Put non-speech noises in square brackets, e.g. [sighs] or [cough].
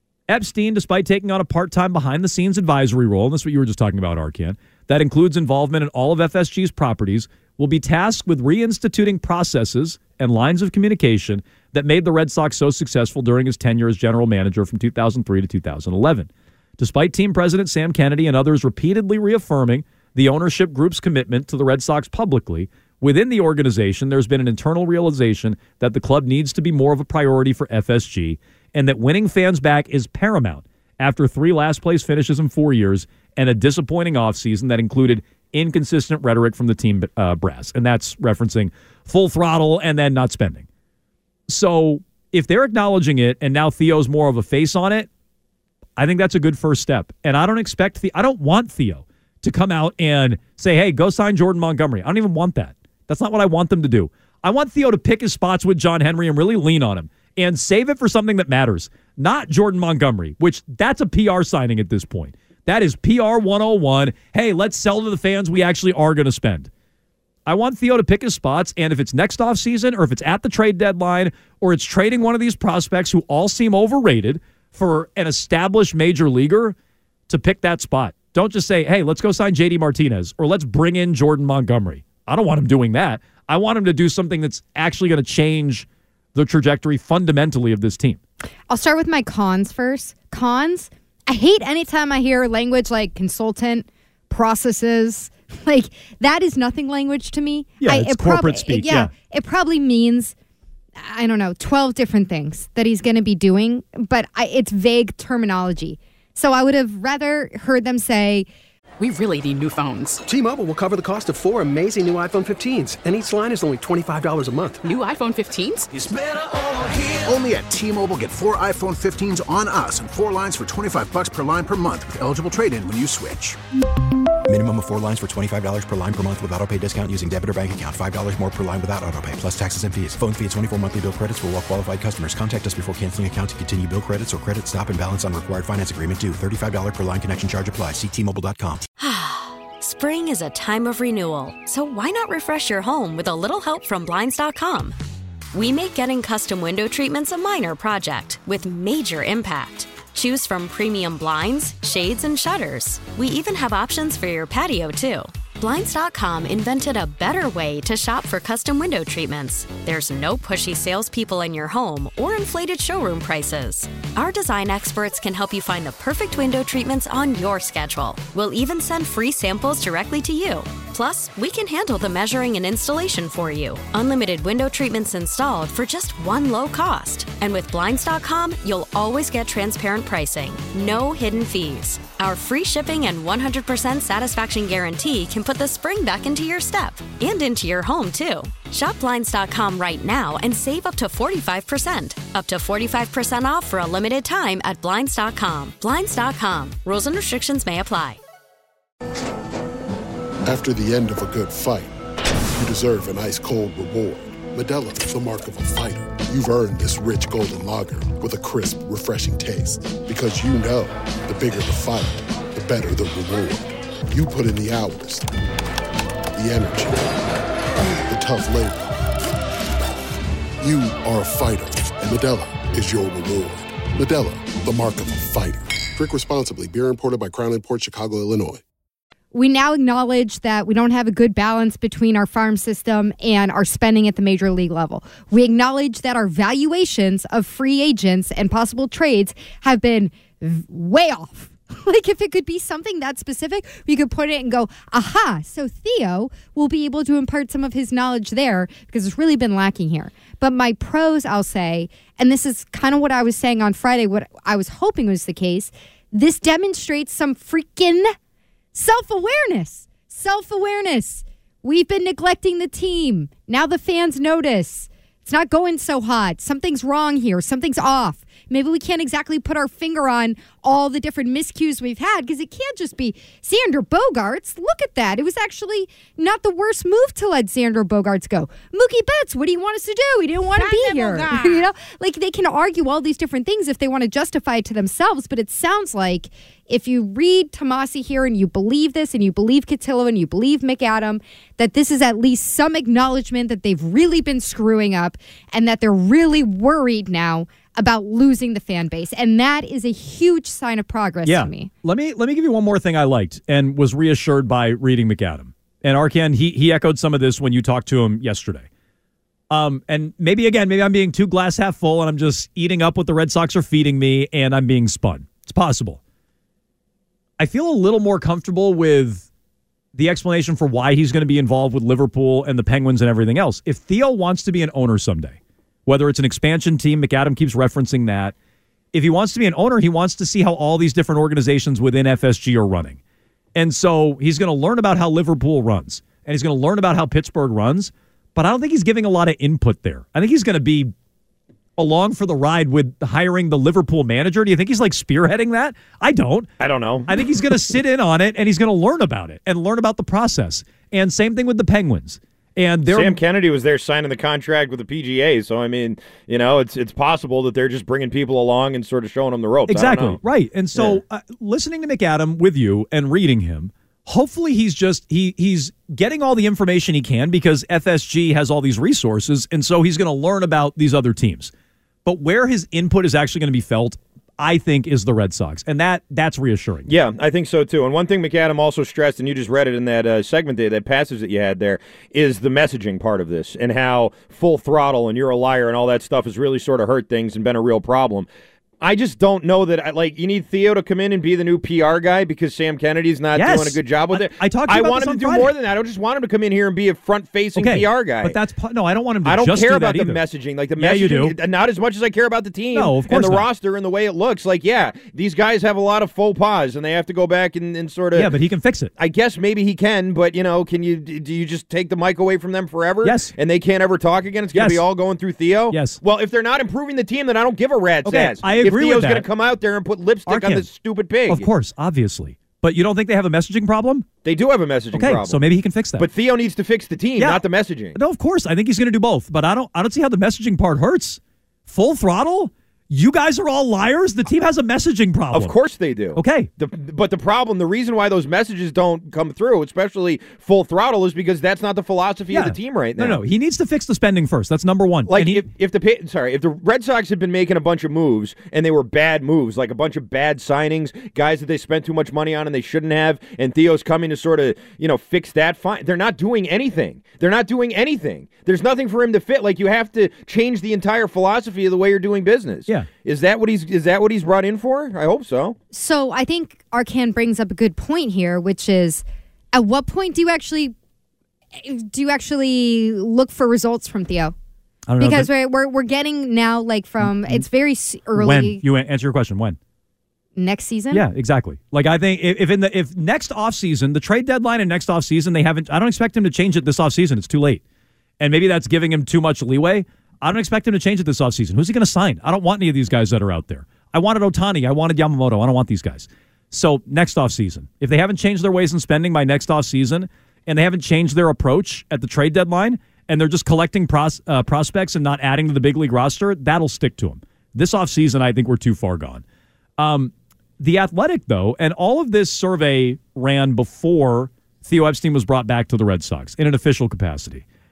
Epstein, despite taking on a part time behind the scenes advisory role, and that's what you were just talking about, Arcand, that includes involvement in all of FSG's properties, will be tasked with reinstituting processes and lines of communication that made the Red Sox so successful during his tenure as general manager from 2003 to 2011. Despite team president Sam Kennedy and others repeatedly reaffirming the ownership group's commitment to the Red Sox publicly, within the organization, there's been an internal realization that the club needs to be more of a priority for FSG and that winning fans back is paramount after three last place finishes in four years and a disappointing offseason that included inconsistent rhetoric from the team uh, brass. And that's referencing full throttle and then not spending. So if they're acknowledging it and now Theo's more of a face on it, I think that's a good first step. And I don't expect the I don't want Theo to come out and say, "Hey, go sign Jordan Montgomery." I don't even want that. That's not what I want them to do. I want Theo to pick his spots with John Henry and really lean on him and save it for something that matters. Not Jordan Montgomery, which that's a PR signing at this point. That is PR 101. Hey, let's sell to the fans we actually are going to spend. I want Theo to pick his spots, and if it's next offseason or if it's at the trade deadline or it's trading one of these prospects who all seem overrated for an established major leaguer to pick that spot. Don't just say, hey, let's go sign JD Martinez or let's bring in Jordan Montgomery. I don't want him doing that. I want him to do something that's actually going to change the trajectory fundamentally of this team. I'll start with my cons first. Cons, I hate anytime I hear language like consultant, processes. [laughs] Like that is nothing language to me. Yeah, I, it's it prob- corporate speak, yeah, yeah. it probably means I don't know, 12 different things that he's going to be doing, but I, it's vague terminology. So I would have rather heard them say, We really need new phones. T-Mobile will cover the cost of four amazing new iPhone 15s, and each line is only $25 a month. New iPhone 15s? Only at T-Mobile get four iPhone 15s on us and four lines for 25 bucks per line per month with eligible trade-in when you switch. Minimum of four lines for $25 per line per month with auto pay discount using debit or bank account. $5 more per line without auto pay, plus taxes and fees. Phone fee at 24 monthly bill credits for all well qualified customers. Contact us before canceling account to continue bill credits or credit stop and balance on required finance agreement due. $35 per line connection charge apply. Ctmobile.com. [sighs] Spring is a time of renewal, so why not refresh your home with a little help from Blinds.com? We make getting custom window treatments a minor project with major impact. Choose from premium blinds, shades, and shutters. We even have options for your patio, too. Blinds.com invented a better way to shop for custom window treatments. There's no pushy salespeople in your home or inflated showroom prices. Our design experts can help you find the perfect window treatments on your schedule. We'll even send free samples directly to you. Plus, we can handle the measuring and installation for you. Unlimited window treatments installed for just one low cost. And with Blinds.com, you'll always get transparent pricing, no hidden fees. Our free shipping and 100% satisfaction guarantee can put the spring back into your step and into your home, too. Shop Blinds.com right now and save up to 45%. Up to 45% off for a limited time at Blinds.com. Blinds.com. Rules and restrictions may apply. After the end of a good fight, you deserve an ice cold reward. Modelo is the mark of a fighter. You've earned this rich golden lager with a crisp, refreshing taste. Because you know the bigger the fight, the better the reward. You put in the hours, the energy, the tough labor. You are a fighter, and Modelo is your reward. Modelo, the mark of a fighter. Drink responsibly. Beer imported by Crown Port Chicago, Illinois. We now acknowledge that we don't have a good balance between our farm system and our spending at the major league level. We acknowledge that our valuations of free agents and possible trades have been way off. [laughs] like if it could be something that specific, we could put it and go, aha, so Theo will be able to impart some of his knowledge there because it's really been lacking here. But my pros, I'll say, and this is kind of what I was saying on Friday, what I was hoping was the case, this demonstrates some freaking self awareness. Self awareness. We've been neglecting the team. Now the fans notice. It's not going so hot. Something's wrong here. Something's off. Maybe we can't exactly put our finger on all the different miscues we've had because it can't just be Xander Bogaerts. Look at that. It was actually not the worst move to let Xander Bogaerts go. Mookie Betts, what do you want us to do? He didn't want to be here. [laughs] you know, like they can argue all these different things if they want to justify it to themselves, but it sounds like if you read Tomasi here and you believe this and you believe Cotillo and you believe McAdam, that this is at least some acknowledgement that they've really been screwing up and that they're really worried now about losing the fan base. And that is a huge sign of progress yeah. to me. Let me let me give you one more thing I liked and was reassured by reading McAdam. And Arcand, he he echoed some of this when you talked to him yesterday. Um, and maybe again, maybe I'm being too glass half full and I'm just eating up what the Red Sox are feeding me and I'm being spun. It's possible. I feel a little more comfortable with the explanation for why he's going to be involved with Liverpool and the Penguins and everything else. If Theo wants to be an owner someday, whether it's an expansion team, McAdam keeps referencing that. If he wants to be an owner, he wants to see how all these different organizations within FSG are running. And so he's going to learn about how Liverpool runs and he's going to learn about how Pittsburgh runs. But I don't think he's giving a lot of input there. I think he's going to be along for the ride with hiring the Liverpool manager. Do you think he's like spearheading that? I don't. I don't know. I think he's going to sit in on it and he's going to learn about it and learn about the process. And same thing with the Penguins. And Sam Kennedy was there signing the contract with the PGA, so I mean, you know, it's it's possible that they're just bringing people along and sort of showing them the ropes. Exactly. Right. And so uh, listening to McAdam with you and reading him, Hopefully, he's just he he's getting all the information he can because FSG has all these resources, and so he's going to learn about these other teams. But where his input is actually going to be felt, I think, is the Red Sox, and that that's reassuring. Yeah, I think so too. And one thing McAdam also stressed, and you just read it in that uh, segment there, that passage that you had there, is the messaging part of this and how full throttle and you're a liar and all that stuff has really sort of hurt things and been a real problem. I just don't know that. I, like, you need Theo to come in and be the new PR guy because Sam Kennedy's not Yes. doing a good job with I- it. I talked to I about want him to do Friday. more than that. I don't just want him to come in here and be a front-facing Okay, PR guy. but that's no. I don't want him to. I don't care do about the messaging. Like the Yeah, messaging, you do. uh, not as much as I care about the team No, of course and the not. roster and the way it looks. Like, yeah, these guys have a lot of faux pas, and they have to go back and, and sort of. Yeah, but he can fix it. I guess maybe he can, but you know, can you do you just take the mic away from them forever? Yes. and they can't ever talk again. It's going to Yes. be all going through Theo. Yes. Well, if they're not improving the team, then I don't give a rat's Okay, ass. I agree If Theo's with going to come out there and put lipstick on this stupid pig, Of course, obviously. But you don't think they have a messaging problem? they do have a messaging Okay, problem. so maybe he can fix that. but Theo needs to fix the team, Yeah. not the messaging. no, of course. I think he's going to do both. But I don't. I don't see how the messaging part hurts. Full throttle. You guys are all liars. The team has a messaging problem. Of course they do. Okay. The, but the problem, the reason why those messages don't come through, especially full throttle, is because that's not the philosophy of the team right now. No, no. He needs to fix the spending first. That's number one. Like he- if, if the sorry if the Red Sox had been making a bunch of moves and they were bad moves, like a bunch of bad signings, guys that they spent too much money on and they shouldn't have, and Theo's coming to sort of you know fix that. Fine, they're not doing anything. They're not doing anything. There's nothing for him to fit. Like you have to change the entire philosophy of the way you're doing business. Yeah. Is that what he's is that what he's brought in for? I hope so. So I think Arcand brings up a good point here, which is at what point do you actually do you actually look for results from Theo? I don't. Because but we're, we're we're getting now like from mm-hmm. it's very early when you answer your question, when? next season. Yeah, exactly. Like I think if, if in the if next offseason, the trade deadline and next offseason, they haven't I don't expect him to change it this offseason. It's too late. And maybe that's giving him too much leeway. I don't expect him to change it this offseason. Who's he going to sign? I don't want any of these guys that are out there. I wanted Ohtani. I wanted Yamamoto. I don't want these guys. So next offseason, if they haven't changed their ways in spending by next offseason and they haven't changed their approach at the trade deadline and they're just collecting pros, uh, prospects and not adding to the big league roster, that'll stick to them. This offseason, I think we're too far gone. Um, the Athletic, though, and all of this survey ran before Theo Epstein was brought back to the Red Sox in an official capacity.